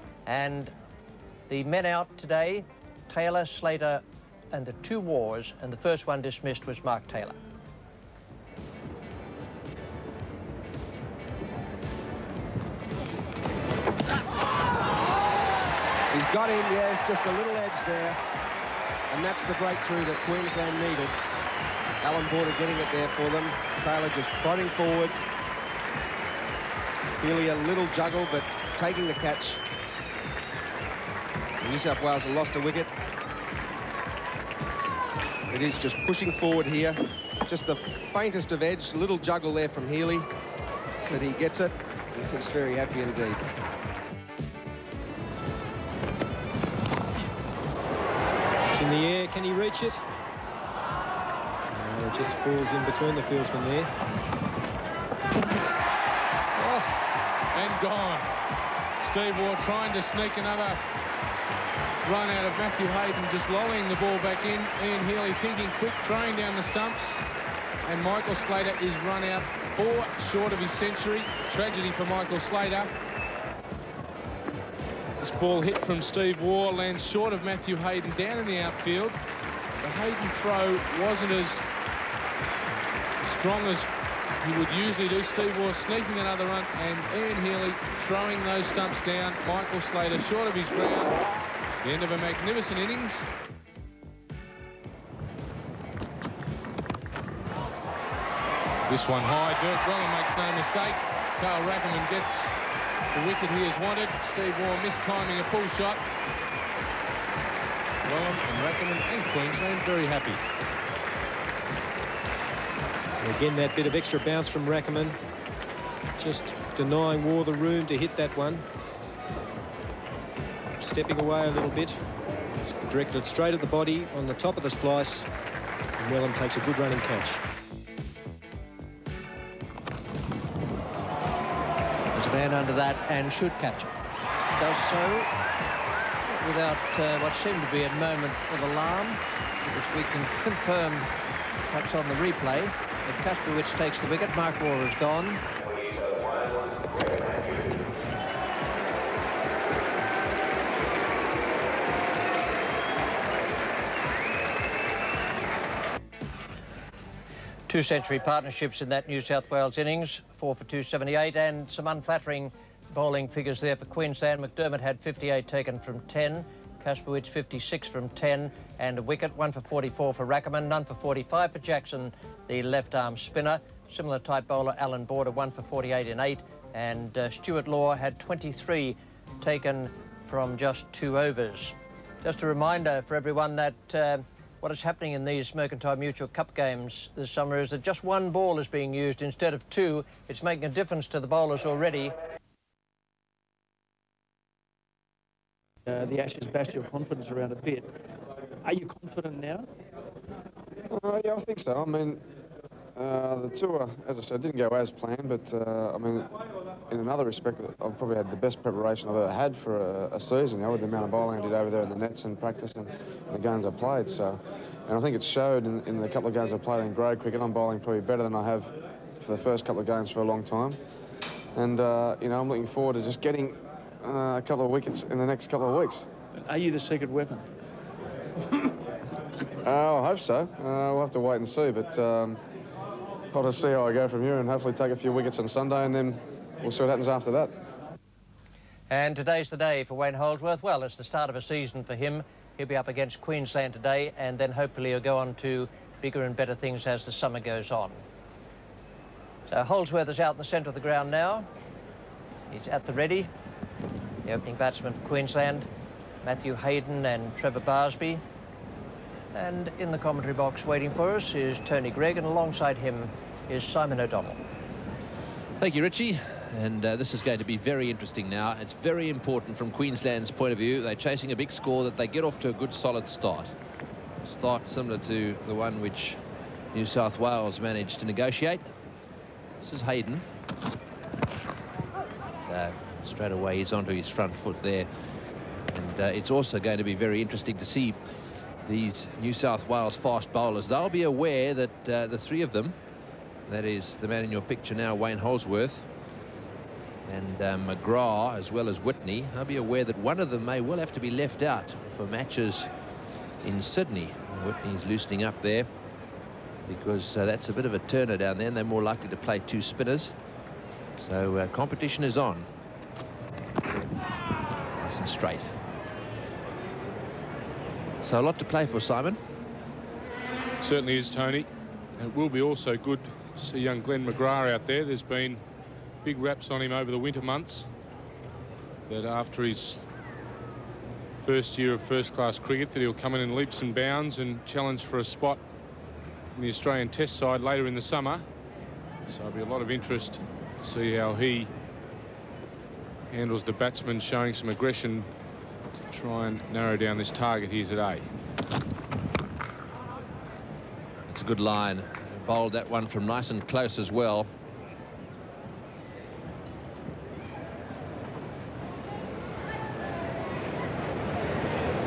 And the men out today, Taylor, Slater and the two Waughs, and the first one dismissed was Mark Taylor. He's got him, yes, just a little edge there. And that's the breakthrough that Queensland needed. Alan Border getting it there for them. Taylor just prodding forward. Healy a little juggle, but taking the catch. New South Wales have lost a wicket. It is just pushing forward here. Just the faintest of edge, little juggle there from Healy. But he gets it. He's very happy indeed. It's in the air. Can he reach it? No, it just falls in between the fieldsmen there. Oh, and gone. Steve Waugh trying to sneak another run out of Matthew Hayden, just lolling the ball back in. Ian Healy thinking quick, throwing down the stumps. And Michael Slater is run out four short of his century. Tragedy for Michael Slater. This ball hit from Steve Waugh, lands short of Matthew Hayden down in the outfield. The Hayden throw wasn't as strong as he would usually do. Steve Waugh sneaking another run and Ian Healy throwing those stumps down. Michael Slater short of his ground. The end of a magnificent innings. This one high, Dirk Wellham makes no mistake. Carl Rackemann gets the wicket he has wanted. Steve Waugh mistiming a pull shot. Wellham and Rackemann and Queensland very happy. Again, that bit of extra bounce from Rackemann. Just denying Waugh the room to hit that one. Stepping away a little bit. directed straight at the body on the top of the splice. And Wellham takes a good running catch. There's a man under that and should catch it. Does so without uh, what seemed to be a moment of alarm, which we can confirm perhaps on the replay. But Kasprowicz takes the wicket. Mark Waugh is gone. Two century partnerships in that New South Wales innings, four for 278, and some unflattering bowling figures there for Queensland. McDermott had 58 taken from 10, Kasprowicz 56 from 10, and a wicket, one for 44 for Rackemann, none for 45 for Jackson, the left-arm spinner. Similar type bowler, Alan Border, one for 48 in eight, and uh, Stuart Law had 23 taken from just two overs. Just a reminder for everyone that uh, what is happening in these Mercantile Mutual Cup games this summer is that just one ball is being used instead of two. It's making a difference to the bowlers already. Uh, the Ashes bashed your confidence around a bit. Are you confident now? Uh, yeah, I think so. I mean, uh, the tour, as I said, didn't go as planned, but uh, I mean, in another respect, I've probably had the best preparation I've ever had for a, a season, you know, with the amount of bowling I did over there in the nets and practice and, and the games I played. So, and I think it showed in, in the couple of games I played in grade cricket. I'm bowling probably better than I have for the first couple of games for a long time. And, uh, you know, I'm looking forward to just getting uh, a couple of wickets in the next couple of weeks. Are you the secret weapon? Uh, I hope so. Uh, we'll have to wait and see, but um, I'll just see how I go from here and hopefully take a few wickets on Sunday and then we'll see what happens after that. And today's the day for Wayne Holdsworth. Well, it's the start of a season for him. He'll be up against Queensland today, and then hopefully he'll go on to bigger and better things as the summer goes on. So Holdsworth is out in the centre of the ground now. He's at the ready. The opening batsman for Queensland, Matthew Hayden and Trevor Barsby. And in the commentary box waiting for us is Tony Greig, and alongside him is Simon O'Donnell. Thank you, Richie. And uh, this is going to be very interesting now. It's very important from Queensland's point of view. They're chasing a big score that they get off to a good, solid start. Start similar to the one which New South Wales managed to negotiate. This is Hayden. Uh, straight away, he's onto his front foot there. And uh, it's also going to be very interesting to see these New South Wales fast bowlers. They'll be aware that uh, the three of them, that is the man in your picture now, Wayne Holdsworth, and uh, McGrath, as well as Whitney, they'll be aware that one of them may well have to be left out for matches in Sydney. Whitney's loosening up there because uh, that's a bit of a turner down there, and they're more likely to play two spinners. So uh, competition is on. Nice and straight. So a lot to play for, Simon. Certainly is, Tony. It will be also good to see young Glenn McGrath out there. There's been big raps on him over the winter months. That after his first year of first-class cricket, that he'll come in in leaps and bounds and challenge for a spot in the Australian Test side later in the summer. So there'll be a lot of interest to see how he handles the batsman showing some aggression try and narrow down this target here today. It's a good line. Bowled that one from nice and close as well.